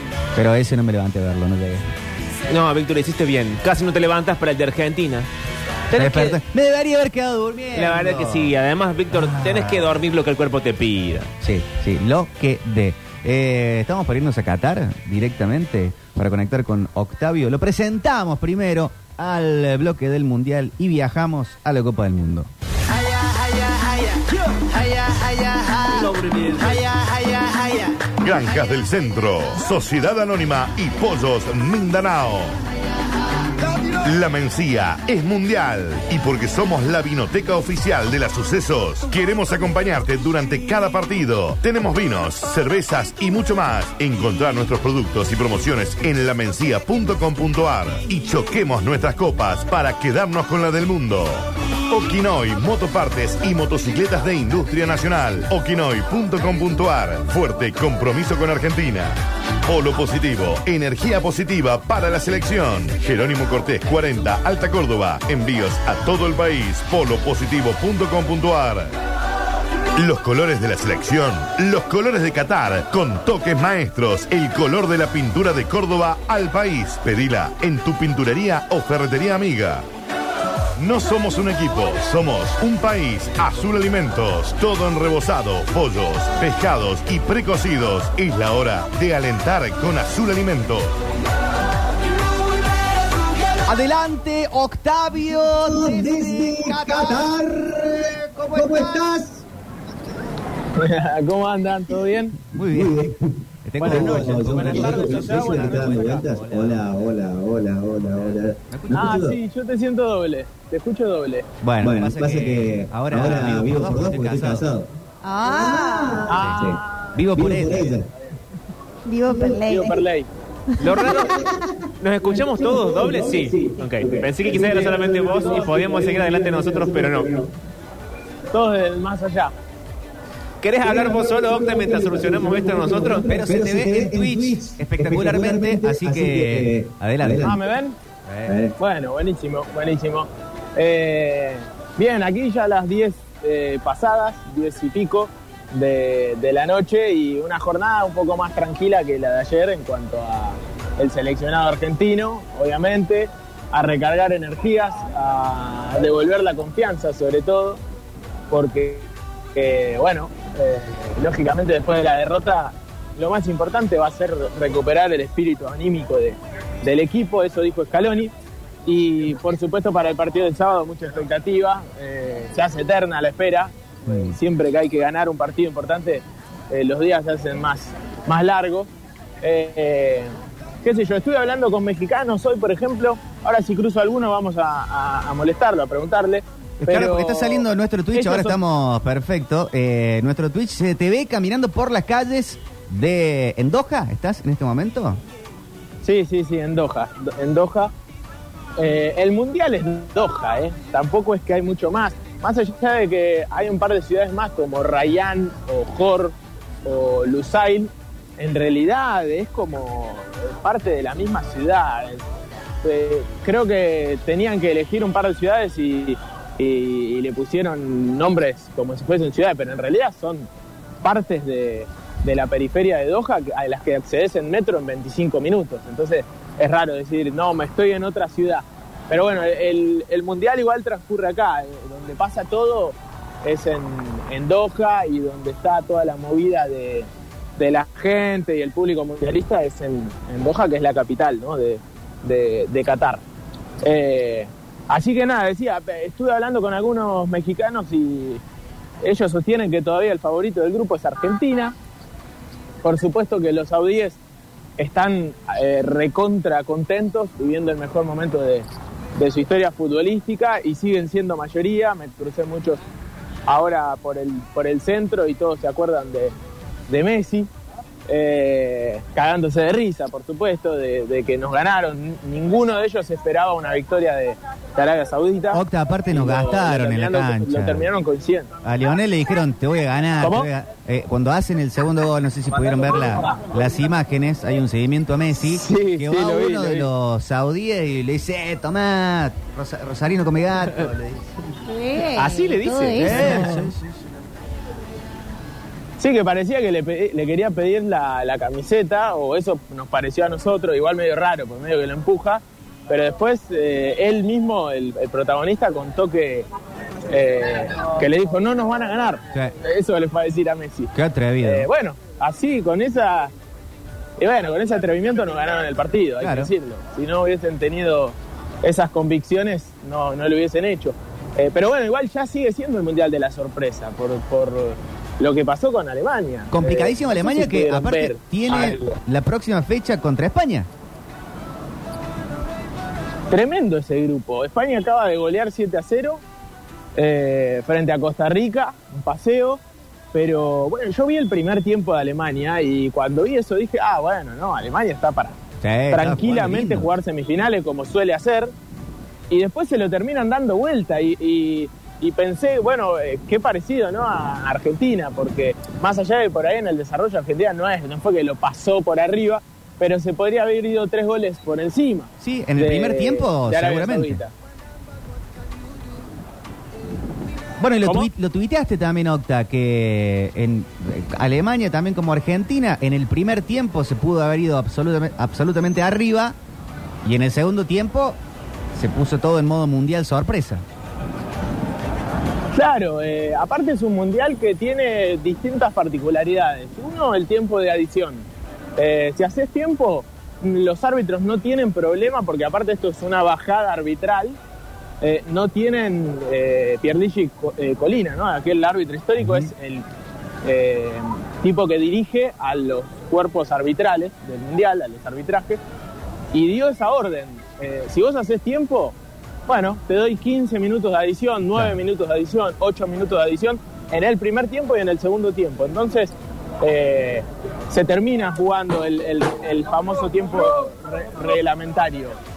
Pero ese no me levanté a verlo, no llegué. No, Víctor, hiciste bien. Casi no te levantas para el de Argentina. Me, Tenés que- desperté. Me debería haber quedado durmiendo. la verdad que sí. Además, Víctor, tenés que dormir lo que el cuerpo te pida. Sí, sí, lo que de. Eh, estamos por irnos a Qatar directamente para conectar con Octavio. Lo presentamos primero al bloque del Mundial y viajamos a la Copa del Mundo. Granjas del Centro, Sociedad Anónima y Pollos Mindanao. La Mencía es mundial y porque somos la vinoteca oficial de las sucesos, queremos acompañarte durante cada partido. Tenemos vinos, cervezas y mucho más. Encontrar nuestros productos y promociones en lamencia.com.ar y choquemos nuestras copas para quedarnos con la del mundo. Okinoy, motopartes y motocicletas de industria nacional. Okinoy.com.ar. Fuerte compromiso con Argentina. Polo positivo, energía positiva para la selección. Jerónimo Cortés 40, Alta Córdoba. Envíos a todo el país. Polopositivo.com.ar. Los colores de la selección, los colores de Qatar, con toques maestros, el color de la pintura de Córdoba al país. Pedila en tu pinturería o ferretería amiga. No somos un equipo, somos un país. Azul Alimentos, todo en rebozado, pollos, pescados y precocidos. Es la hora de alentar con Azul Alimentos. Adelante, Octavio desde Qatar. ¿Cómo, estás? ¿Cómo andan? ¿Todo bien? Muy bien. Buenas noches. Buenas tardes. Hola, hola, hola, hola, hola. ¿Me Ah, sí, yo te siento doble. Te escucho doble. Bueno, Bueno, pasa, pasa que, que ahora, ahora vivo por dos porque estoy casado. Ah, Ah, Vivo por Vivo por ella. ella. vivo por ley. Digo per ley. Lo raro. ¿Nos escuchamos todos dobles? Sí. Ok. Pensé que quizás era solamente vos y podíamos seguir adelante nosotros, pero no. Todos del más allá. ¿Querés hablar vos solo, Octa, mientras solucionamos esto nosotros? Pero se te ve en Twitch espectacularmente, así que adelante. Ah, ¿me ven? Eh, Eh, Bueno, buenísimo, buenísimo. Eh, bien, aquí ya las 10 eh, pasadas, 10 y pico de, la noche y una jornada un poco más tranquila que la de ayer en cuanto a el seleccionado argentino, obviamente, a recargar energías, a devolver la confianza sobre todo, porque, eh, bueno, eh, lógicamente después de la derrota, lo más importante va a ser recuperar el espíritu anímico de- del equipo, eso dijo Scaloni. Y por supuesto para el partido del sábado mucha expectativa, eh, se hace eterna la espera, Eh, siempre que hay que ganar un partido importante, eh, los días se hacen más, más largos. Eh, qué sé yo, estuve hablando con mexicanos hoy, por ejemplo, ahora si cruzo alguno vamos a, a- a molestarlo, a preguntarle. Claro, pero porque está saliendo nuestro Twitch, ahora son- estamos perfecto. Eh, nuestro Twitch se te ve caminando por las calles de en Doha, ¿estás en este momento? Sí, sí, sí, en Doha. Do- En Doha. Eh, el mundial es Doha, ¿eh? Tampoco es que hay mucho más. Más allá de que hay un par de ciudades más como Rayán o Jor o Lusail, en realidad es como parte de la misma ciudad. Eh, creo que tenían que elegir un par de ciudades y, le pusieron nombres como si fuesen ciudades, pero en realidad son partes de, de la periferia de Doha a las que accedes en metro en 25 minutos. Entonces es raro decir, no, me estoy en otra ciudad. Pero bueno, el, el mundial igual transcurre acá, eh, donde pasa todo es en, en Doha y donde está toda la movida de, de la gente y el público mundialista es en, en Doha, que es la capital ¿no? de, de, Qatar. Eh, así que nada, decía, estuve hablando con algunos mexicanos y ellos sostienen que todavía el favorito del grupo es Argentina. Por supuesto que los saudíes están eh, recontra contentos, viviendo el mejor momento de, de su historia futbolística y siguen siendo mayoría. Me crucé muchos ahora por el, por el centro y todos se acuerdan de, de Messi. Eh, cagándose de risa, por supuesto, de, de que nos ganaron. Ninguno de ellos esperaba una victoria de, de Arabia Saudita. Octa, aparte nos lo- gastaron lo en la cancha. Lo terminaron consciente. A Lionel le dijeron, te voy a ganar. ¿Cómo? te voy a- eh, cuando hacen el segundo gol, no sé si pudieron ver la- las imágenes, hay un seguimiento a Messi, Sí, que sí, va lo vi, uno lo de vi. los saudíes y le dice, eh, tomá, Rosa- Rosarino come gato. le dice. Así le dice. Sí, que parecía que le, quería pedir la, la camiseta, o eso nos pareció a nosotros, igual medio raro, por medio que lo empuja. Pero después eh, él mismo, el, el protagonista, contó que, eh, que le dijo, no nos van a ganar. Sí. Eso le fue a decir a Messi. Qué atrevido. Eh, bueno, así, con esa... Y bueno, con ese atrevimiento nos ganaron el partido, hay Claro. que decirlo. Si no hubiesen tenido esas convicciones, no, no lo hubiesen hecho. Pero bueno, igual ya sigue siendo el Mundial de la Sorpresa, por, por lo que pasó con Alemania. Complicadísimo Eh, no sé Alemania si que aparte tiene algo. la próxima fecha contra España. Tremendo ese grupo. España acaba de golear 7 a 0 eh, frente a Costa Rica, un paseo. Pero bueno, yo vi el primer tiempo de Alemania y cuando vi eso dije, ah, bueno, no, Alemania está para Sí, tranquilamente jugar semifinales como suele hacer. Y después se lo terminan dando vuelta y, y- y pensé, bueno, eh, qué parecido ¿no? a Argentina, porque más allá de por ahí en el desarrollo Argentina no es, no fue que lo pasó por arriba, pero se podría haber ido tres goles por encima. Sí, en el de- primer tiempo de seguramente. Saudita. Bueno, y lo, tuit- lo tuiteaste también, Octa, que en eh, Alemania, también como Argentina, en el primer tiempo se pudo haber ido absolutamente, absolutamente arriba y en el segundo tiempo se puso todo en modo mundial sorpresa. Claro, eh, aparte es un mundial que tiene distintas particularidades. Uno, el tiempo de adición. Eh, si haces tiempo, los árbitros no tienen problema porque aparte esto es una bajada arbitral. eh, no tienen eh, Pierluigi Colina, ¿no? Aquel árbitro histórico es el eh, tipo que dirige a los cuerpos arbitrales del mundial, a los arbitrajes, y dio esa orden. Eh, si vos haces tiempo, bueno, te doy 15 minutos de adición, 9 Claro. minutos de adición, 8 minutos de adición en el primer tiempo y en el segundo tiempo. Entonces, eh, se termina jugando el, el- el famoso tiempo re- reglamentario.